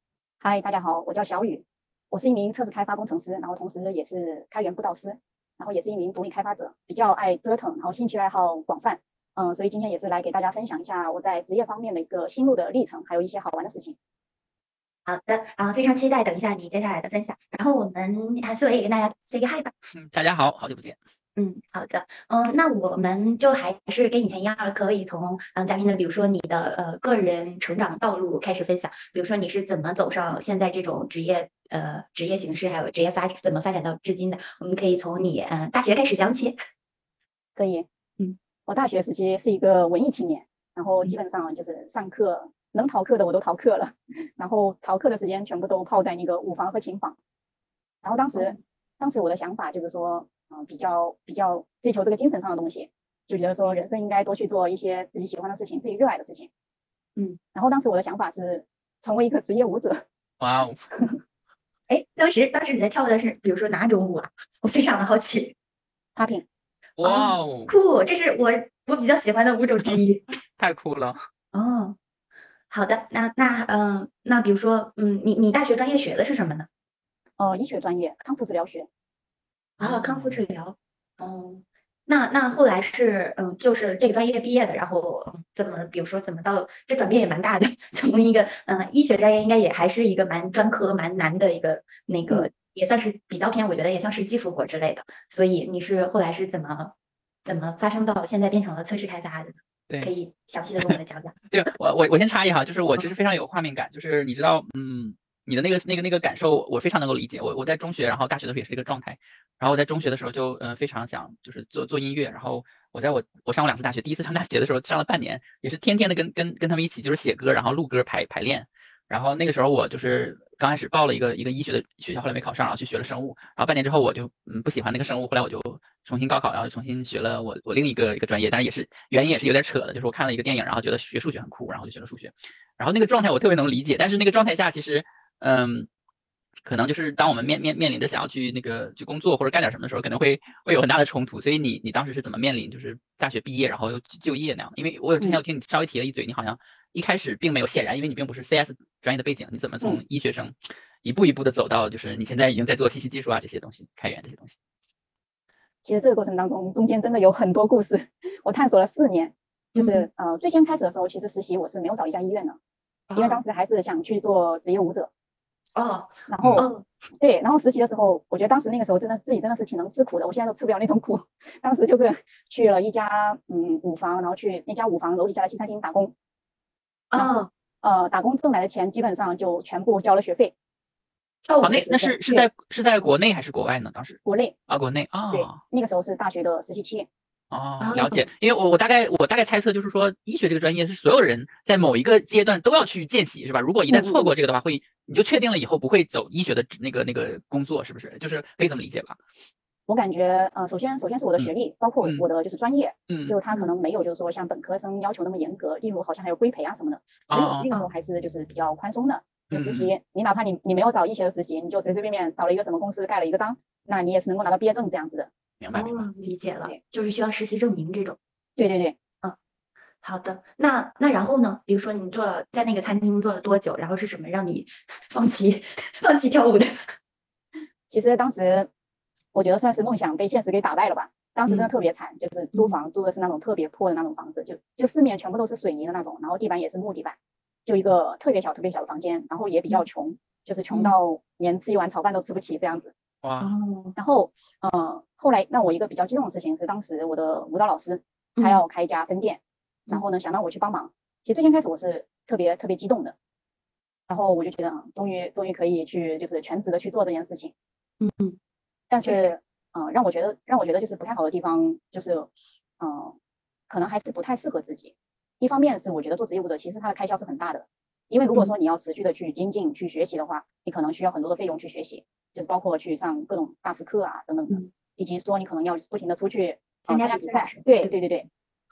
嗨，大家好，我叫小雨，我是一名测试开发工程师，然后同时也是开源布道师，然后也是一名独立开发者，比较爱折腾，然后兴趣爱好广泛。嗯，所以今天也是来给大家分享一下我在职业方面的一个心路的历程，还有一些好玩的事情。好的，啊，非常期待等一下你接下来的分享。然后我们啊，思维也跟大家 say 个 hi 吧。嗯，大家好，好久不见。嗯，好的，嗯，那我们就还是跟以前一样，可以从嗯嘉宾的，比如说你的呃个人成长道路开始分享，比如说你是怎么走上现在这种职业呃职业形式，还有职业发怎么发展到至今的，我们可以从你嗯、呃、大学开始讲起。可以，嗯，我大学时期是一个文艺青年，然后基本上就是上课能逃课的我都逃课了，然后逃课的时间全部都泡在那个舞房和琴房。然后当时，当时我的想法就是说，嗯、比较比较追求这个精神上的东西，就觉得说人生应该多去做一些自己喜欢的事情，自己热爱的事情。嗯，然后当时我的想法是成为一个职业舞者， 哇哦，哎，当时当时你在跳的是比如说哪种舞啊？ 我非常的好奇。 popping。哇哦，酷，这是我我比较喜欢的舞种之一。太酷了！哦，好的，那那嗯、呃那比如说嗯，你你大学专业学的是什么呢？呃，医学专业，康复治疗学。啊，康复治疗。哦，那那后来是嗯，就是这个专业毕业的，然后嗯怎么，比如说怎么到这转变也蛮大的， 从一个嗯医学专业应该也还是一个蛮专科蛮难的一个那个，也算是比较偏，我觉得也算是基础活之类的。所以你是后来是怎么怎么发生到现在变成了测试开发的呢？对可以详细的跟我们讲讲。对我我我先插一哈，就是我其实非常有画面感，就是你知道，嗯，你的那个那个那个感受，我非常能够理解。我我在中学，然后大学的时候也是这个状态。然后我在中学的时候就嗯、呃非常想就是做做音乐，然后我在我我上过两次大学，第一次上大学的时候上了半年，也是天天的跟跟跟他们一起就是写歌，然后录歌排排练。然后那个时候我就是刚开始报了一个一个医学的学校，后来没考上，然后去学了生物。然后半年之后我就嗯不喜欢那个生物，后来我就重新高考，然后重新学了我我另一个一个专业，但是也是原因也是有点扯的，就是我看了一个电影，然后觉得学数学很酷，然后就学了数学。然后那个状态我特别能理解，但是那个状态下其实嗯。可能就是当我们面面面临着想要去那个去工作或者干点什么的时候，可能会会有很大的冲突。所以你你当时是怎么面临就是大学毕业然后又就就业那样？因为我有之前有听你稍微提了一嘴，你好像一开始并没有显然，因为你并不是 CS 专业的背景，你怎么从医学生一步一步的走到就是你现在已经在做信息技术啊这些东西、开源这些东西？其实这个过程当中，中间真的有很多故事，我探索了四年。就是嗯呃，最先开始的时候，其实实习我是没有找一家医院的，啊因为当时还是想去做职业舞者。哦然后嗯哦对，然后实习的时候，我觉得当时那个时候真的自己真的是挺能吃苦的，我现在都吃不了那种苦。当时就是去了一家嗯舞房，然后去那家舞房楼底下的西餐厅打工，哦，呃，打工挣来的钱基本上就全部交了学费。跳舞哦，的那学那生是是对在是在国内还是国外呢？当时国内啊，国内啊。对，那个时候是大学的实习期，哦，了解，因为我我大概我大概猜测就是说，医学这个专业是所有人在某一个阶段都要去见习，是吧？如果一旦错过这个的话，会你就确定了以后不会走医学的那个那个工作，是不是？就是可以这么理解吧？我感觉呃，首先首先是我的学历，包括嗯我的就是专业，嗯，就他可能没有就是说像本科生要求那么严格，例如好像还有规培啊什么的，所以哦我那个时候还是就是比较宽松的。就实嗯嗯习，你哪怕你你没有找医学的实习，你就随随便便找了一个什么公司盖了一个章，那你也是能够拿到毕业证这样子的。明白明白。哦，理解了对，就是需要实习证明这种。对对对，好的，那那然后呢？比如说你做了在那个餐厅做了多久？然后是什么让你 放弃放弃跳舞的？其实当时我觉得算是梦想被现实给打败了吧。当嗯时真的特别惨，就是租房租的是那种特别破的那种房子，就就四面全部都是水泥的那种，然后地板也是木地板，就一个特别小特别小的房间，然后也比较穷，就是穷嗯到连吃一碗炒饭都吃不起这样子。哇，哦，然后，呃，后来让我一个比较激动的事情是，当时我的舞蹈老师嗯他要开一家分店，然嗯后呢想让我去帮忙。其实最先开始我是特别特别激动的，然后我就觉得嗯终于终于可以去就是全职的去做这件事情。嗯嗯，但确是，嗯、让我觉得让我觉得就是不太好的地方就是，嗯、可能还是不太适合自己。一方面是我觉得做职业舞者其实它的开销是很大的，因为如果嗯说你要持续的去精进去学习的话，你可能需要很多的费用去学习，就是包括去上各种大师课啊等等的嗯，以及说你可能要不停的出去呃参加参加比比赛赛是吧，对对对对对。